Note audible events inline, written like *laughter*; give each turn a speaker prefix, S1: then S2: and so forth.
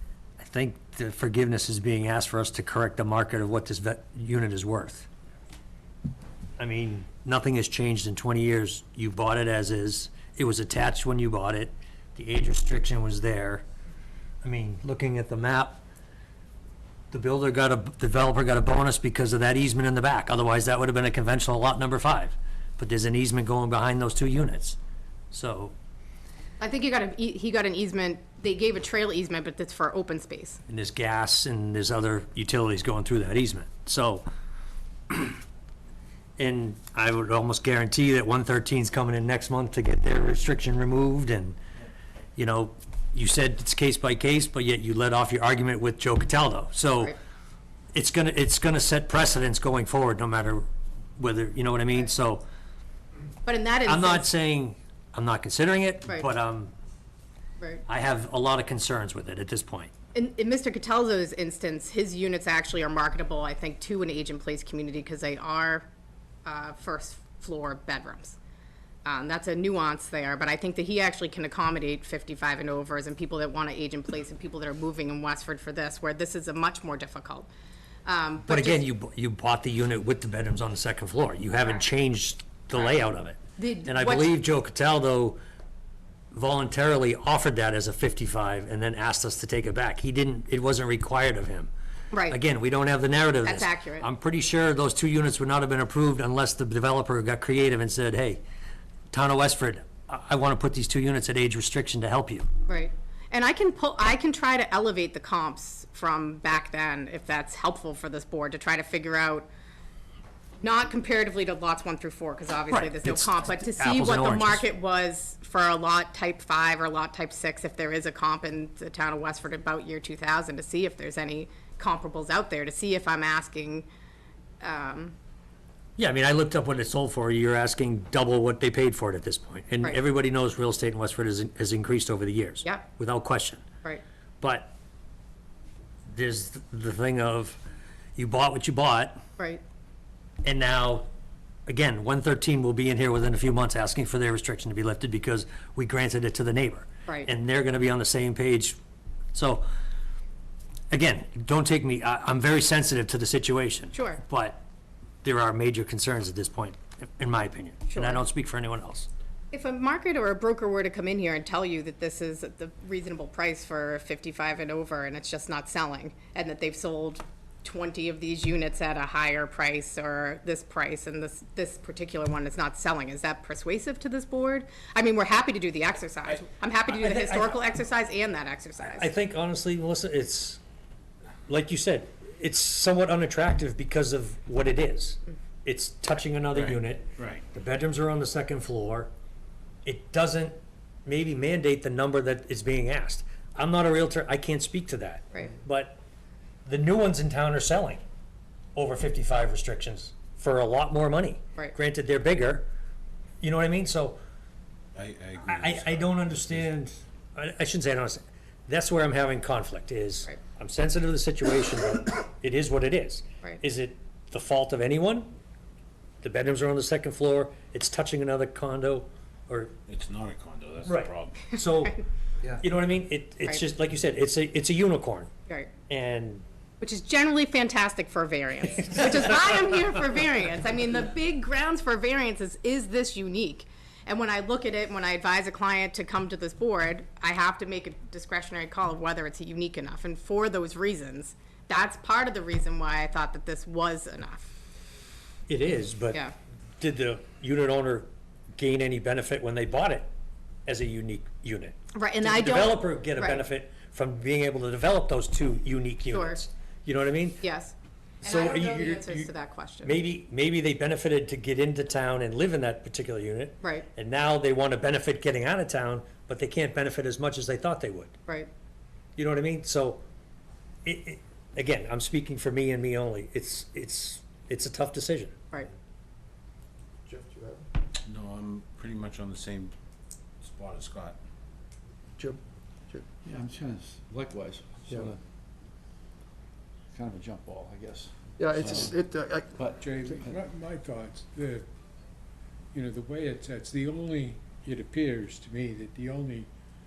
S1: I think the forgiveness is being asked for us to correct the market of what this vet, unit is worth. I mean, nothing has changed in 20 years. You bought it as is. It was attached when you bought it. The age restriction was there. I mean, looking at the map, the builder got a, developer got a bonus because of that easement in the back. Otherwise, that would have been a conventional lot number five. But there's an easement going behind those two units. So,
S2: I think he got a, he got an easement, they gave a trail easement, but that's for open space.
S1: and there's gas and there's other utilities going through that easement. So, *clears throat* and I would almost guarantee that 113's coming in next month to get their restriction removed and, you know, you said it's case by case, but yet you let off your argument with Joe Cataldo. So
S2: Right.
S1: it's gonna, it's gonna set precedents going forward, no matter whether, you know what I mean? So
S2: But in that
S1: I'm not
S2: instance,
S1: saying, I'm not considering it,
S2: Right.
S1: but, um,
S2: right.
S1: I have a lot of concerns with it at this point.
S2: in, in Mr. Cataldo's instance, his units actually are marketable, I think, to an age-in-place community because they are uh, first-floor bedrooms. Um, That's a nuance there, but I think that he actually can accommodate 55 and overs and people that want to age in place and people that are moving in Westford for this, where this is a much more difficult. Um,
S1: But again,
S2: just-
S1: you, bu- you bought the unit with the bedrooms on the second floor. You haven't changed the layout of it.
S2: The-
S1: And I
S2: what-
S1: believe Joe Cataldo voluntarily offered that as a 55 and then asked us to take it back. He didn't, it wasn't required of him.
S2: Right.
S1: Again, we don't have the narrative. of
S2: That's
S1: this.
S2: accurate.
S1: I'm pretty sure those two units would not have been approved unless the developer got creative and said, hey, Town of Westford, I, I want to put these two units at age restriction to help you.
S2: Right. And I can pull, I can try to elevate the comps from back then, if that's helpful for this board, to try to figure out, not comparatively to lots one through four, because obviously
S1: Right,
S2: there's no
S1: it's
S2: comp, but to see
S1: apples
S2: what
S1: and
S2: the
S1: oranges.
S2: market was for a lot type five or a lot type six, if there is a comp in the town of Westford about year two thousand, to see if there's any comparables out there, to see if I'm asking,
S1: Yeah, I mean, I looked up what it sold for. You're asking double what they paid for it at this point. And
S2: Right.
S1: everybody knows real estate in Westford has, has increased over the years.
S2: Yeah.
S1: Without question.
S2: right,
S1: But there's the thing of you bought what you bought
S2: right,
S1: and now, again, 113 will be in here within a few months asking for their restriction to be lifted because we granted it to the neighbor.
S2: Right.
S1: And they're going to be on the same page. So, again, don't take me, I, I'm very sensitive to the situation.
S2: Sure.
S1: But there are major concerns at this point, in my opinion. And I
S2: Sure.
S1: don't speak for anyone else.
S2: If a market or a broker were to come in here and tell you that this is at the reasonable price for fifty-five and over, and it's just not selling, and that they've sold twenty of these units at a higher price or this price, and this, this particular one is not selling, is that persuasive to this board? I mean, we're happy to do the exercise. I'm happy to do
S1: I- I
S2: the
S1: think- I-
S2: historical exercise and that
S1: I
S2: exercise.
S1: think honestly, Melissa, it's, like you said, it's somewhat unattractive because of what it is. It's touching another unit.
S3: right.
S1: The bedrooms are on the second floor. It doesn't maybe mandate the number that is being asked. I'm not a Realtor, I can't speak to that.
S2: Right.
S1: But the new ones in town are selling over fifty-five restrictions for a lot more money.
S2: Right.
S1: Granted, they're bigger, you know what I mean? So
S3: I, I agree. with
S1: I, I don't understand, I, I shouldn't say I don't understand, that's where I'm having conflict, is
S2: Right.
S1: I'm sensitive to the situation, but it is what it is.
S2: Right.
S1: Is it the fault of anyone? The bedrooms are on the second floor, it's touching another condo, or,
S3: It's not a condo, that's the
S1: Right.
S3: problem.
S2: *laughs*
S1: so, you know what I mean? It,
S2: Right.
S1: it's just, like you said, it's a, it's a unicorn,
S2: Right.
S1: and
S2: which is generally fantastic for variance, which is why I'm here for variance. I mean, the big grounds for variance is, is this unique? And when I look at it, when I advise a client to come to this board, I have to make a discretionary call of whether it's unique enough. And for those reasons, that's part of the reason why I thought that this was enough.
S1: it is, but
S2: Yeah.
S1: did the unit owner gain any benefit when they bought it as a unique unit?
S2: Right, and
S1: Did the
S2: I don't-
S1: Developer get a
S2: right.
S1: benefit from being able to develop those two unique units? You know what I mean?
S2: Yes. And
S1: So
S2: I don't
S1: you-
S2: know the
S1: you-
S2: answers
S1: you-
S2: to that question.
S1: Maybe, maybe they benefited to get into town and live in that particular unit.
S2: Right.
S1: And now they want to benefit getting out of town, but they can't benefit as much as they thought they would.
S2: Right.
S1: You know what I mean? So, it, it, again, I'm speaking for me and me only. It's, it's, it's a tough decision.
S2: Right.
S4: Jeff, do you have?
S3: No, I'm pretty much on the same spot as Scott.
S4: Jim? Jim?
S5: Yeah, I'm trying to, s- likewise,
S4: Yeah.
S5: sort of, kind of a jump ball, I guess.
S4: Yeah, it's, it, uh, I-
S5: But,
S6: Jay, my- my thoughts, the, you know, the way it's, it's the only, it appears to me that the only